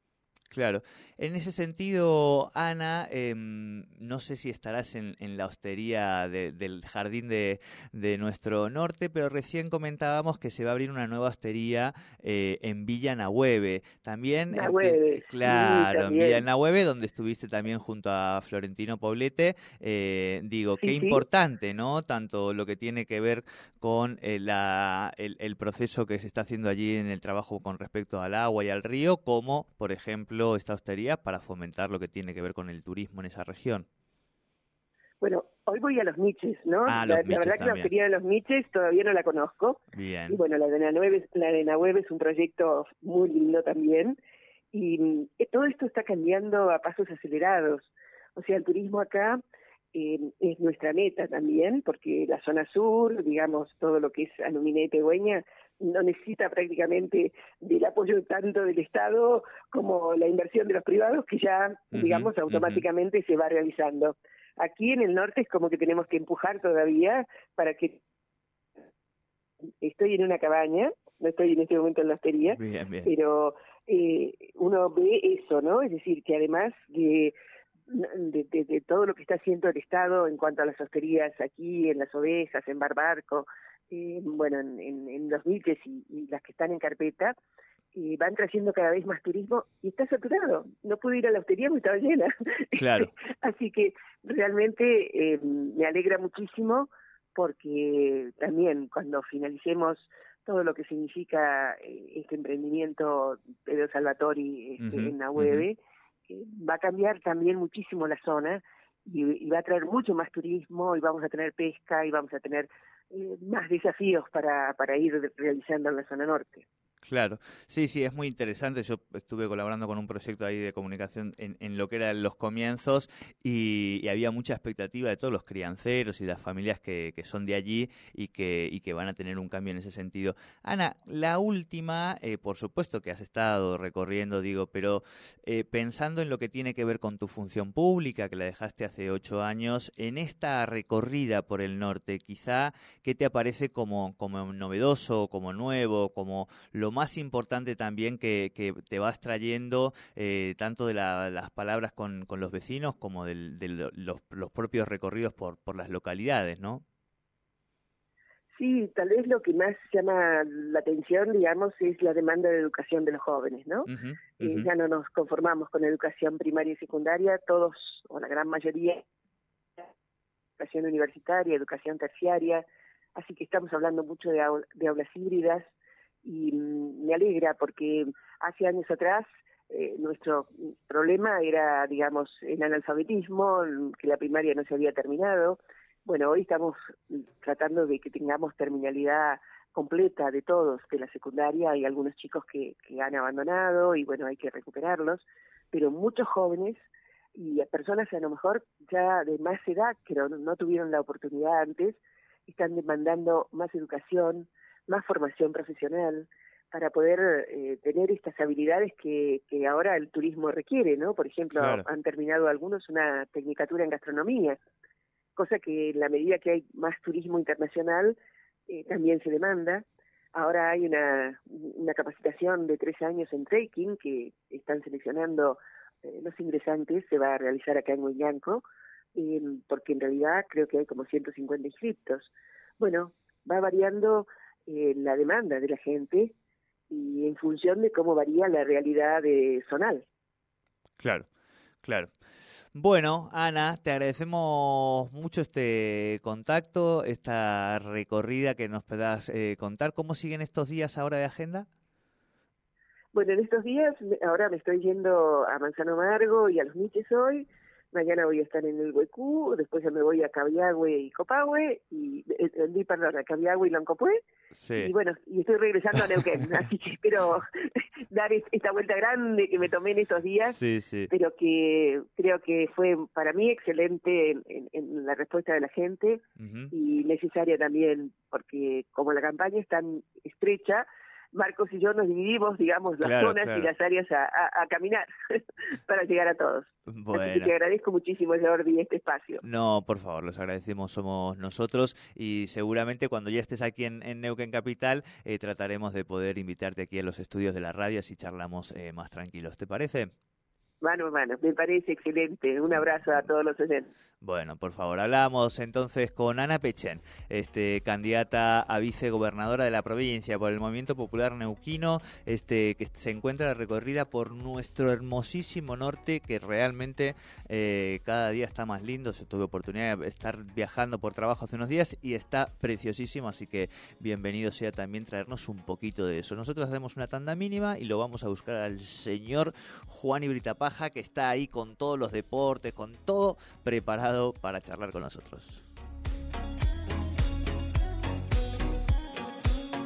Claro. En ese sentido, Ana, eh, no sé si estarás en, en la hostería de, del jardín de, de, nuestro norte, pero recién comentábamos que se va a abrir una nueva hostería eh, en Villa Nahueve. También, Nahueve, claro, sí, en Villa Nahueve, donde estuviste también junto a Florentino Poblete. Eh, digo, sí, qué sí. importante, ¿no? Tanto lo que tiene que ver con eh, la, el, el proceso que se está haciendo allí en el trabajo con respecto al agua y al río, como, por ejemplo, esta hostería para fomentar lo que tiene que ver con el turismo en esa región? Bueno, hoy voy a los Miches, ¿no? Ah, la, los la, verdad también. que la hostería de los Miches todavía no la conozco. Bien. Y bueno, la de Nahueve, la de Nahueve es un proyecto muy lindo también. Y eh, todo esto está cambiando a pasos acelerados. O sea, el turismo acá eh, es nuestra meta también, porque la zona sur, digamos, todo lo que es Aluminé y Pegüeña, no necesita prácticamente del apoyo tanto del Estado como la inversión de los privados, que ya, uh -huh, digamos, automáticamente uh -huh. se va realizando. Aquí en el norte es como que tenemos que empujar todavía para que estoy en una cabaña, no estoy en este momento en la hostería, bien, bien. pero eh, uno ve eso, ¿no? Es decir, que además de de, de, de, todo lo que está haciendo el Estado en cuanto a las hosterías aquí, en las ovejas, en Barbarco, eh, bueno, en, en, en, los niches y, y, las que están en carpeta, eh, van trayendo cada vez más turismo y está saturado. No pude ir a la hostería porque estaba llena. Claro. Así que realmente eh, me alegra muchísimo porque también cuando finalicemos todo lo que significa eh, este emprendimiento Pedro Salvatori este, uh -huh, en la web, uh -huh va a cambiar también muchísimo la zona y, y, va a traer mucho más turismo y vamos a tener pesca y vamos a tener eh, más desafíos para, para ir realizando en la zona norte. Claro, sí, sí, es muy interesante. Yo estuve colaborando con un proyecto ahí de comunicación en, en lo que eran los comienzos y, había mucha expectativa de todos los crianceros y las familias que, son de allí y que, y que van a tener un cambio en ese sentido. Ana, la última, eh, por supuesto que has estado recorriendo, digo, pero eh, pensando en lo que tiene que ver con tu función pública, que la dejaste hace ocho años, en esta recorrida por el norte, quizá, ¿qué te aparece como, como novedoso, como nuevo, como lo más importante también que, que te vas trayendo, eh, tanto de la, las palabras con, con, los vecinos como de los, los, propios recorridos por, por las localidades, ¿no? Sí, tal vez lo que más llama la atención, digamos, es la demanda de educación de los jóvenes, ¿no? Uh -huh, uh -huh. Eh, ya no nos conformamos con educación primaria y secundaria, todos, o la gran mayoría, educación universitaria, educación terciaria, así que estamos hablando mucho de, de aulas híbridas, y me alegra porque hace años atrás eh, nuestro problema era, digamos, el analfabetismo, que la primaria no se había terminado. Bueno, hoy estamos tratando de que tengamos terminalidad completa de todos de la secundaria. Hay algunos chicos que, que han abandonado y bueno, hay que recuperarlos, pero muchos jóvenes y personas a lo mejor ya de más edad que no, no tuvieron la oportunidad antes, están demandando más educación, más formación profesional, para poder eh, tener estas habilidades que, que ahora el turismo requiere, ¿no? Por ejemplo, han terminado algunos una tecnicatura en gastronomía, cosa que en la medida que hay más turismo internacional eh, también se demanda. Ahora hay una, una capacitación de tres años en trekking que están seleccionando eh, los ingresantes, se va a realizar acá en Huellanco, porque en realidad creo que hay como 150 inscriptos. Bueno, va variando la demanda de la gente y en función de cómo varía la realidad de zonal. Claro, claro. Bueno, Ana, te agradecemos mucho este contacto, esta recorrida que nos puedas eh, contar. ¿Cómo siguen estos días ahora de agenda? Bueno, en estos días, ahora me estoy yendo a Manzano Margo y a los Miches hoy, mañana voy a estar en el Huecú, después ya me voy a Cabiagüe y Copahue, y, eh, eh perdón, a Cabiagüe y Loncopué, y bueno, y estoy regresando a Neuquén, así que espero dar esta vuelta grande que me tomé en estos días, pero que creo que fue para mí excelente en, la respuesta de la gente y necesaria también, porque como la campaña es tan estrecha, Marcos y yo nos dividimos, digamos, las zonas y las áreas a, caminar para llegar a todos. Bueno. Así que te agradezco muchísimo, Jordi, este espacio. No, por favor, los agradecemos, somos nosotros y seguramente cuando ya estés aquí en, Neuquén Capital eh, trataremos de poder invitarte aquí a los estudios de la radio y charlamos eh, más tranquilos. ¿Te parece? Mano a me parece excelente. Un abrazo a todos los oyentes. Bueno, por favor, hablamos entonces con Ana Pechen, este, candidata a vicegobernadora de la provincia por el Movimiento Popular Neuquino, este, que se encuentra recorrida por nuestro hermosísimo norte, que realmente eh, cada día está más lindo. Yo tuve oportunidad de estar viajando por trabajo hace unos días y está preciosísimo, así que bienvenido sea también traernos un poquito de eso. Nosotros hacemos una tanda mínima y lo vamos a buscar al señor Juan Ibritapá que está ahí con todos los deportes, con todo preparado para charlar con nosotros.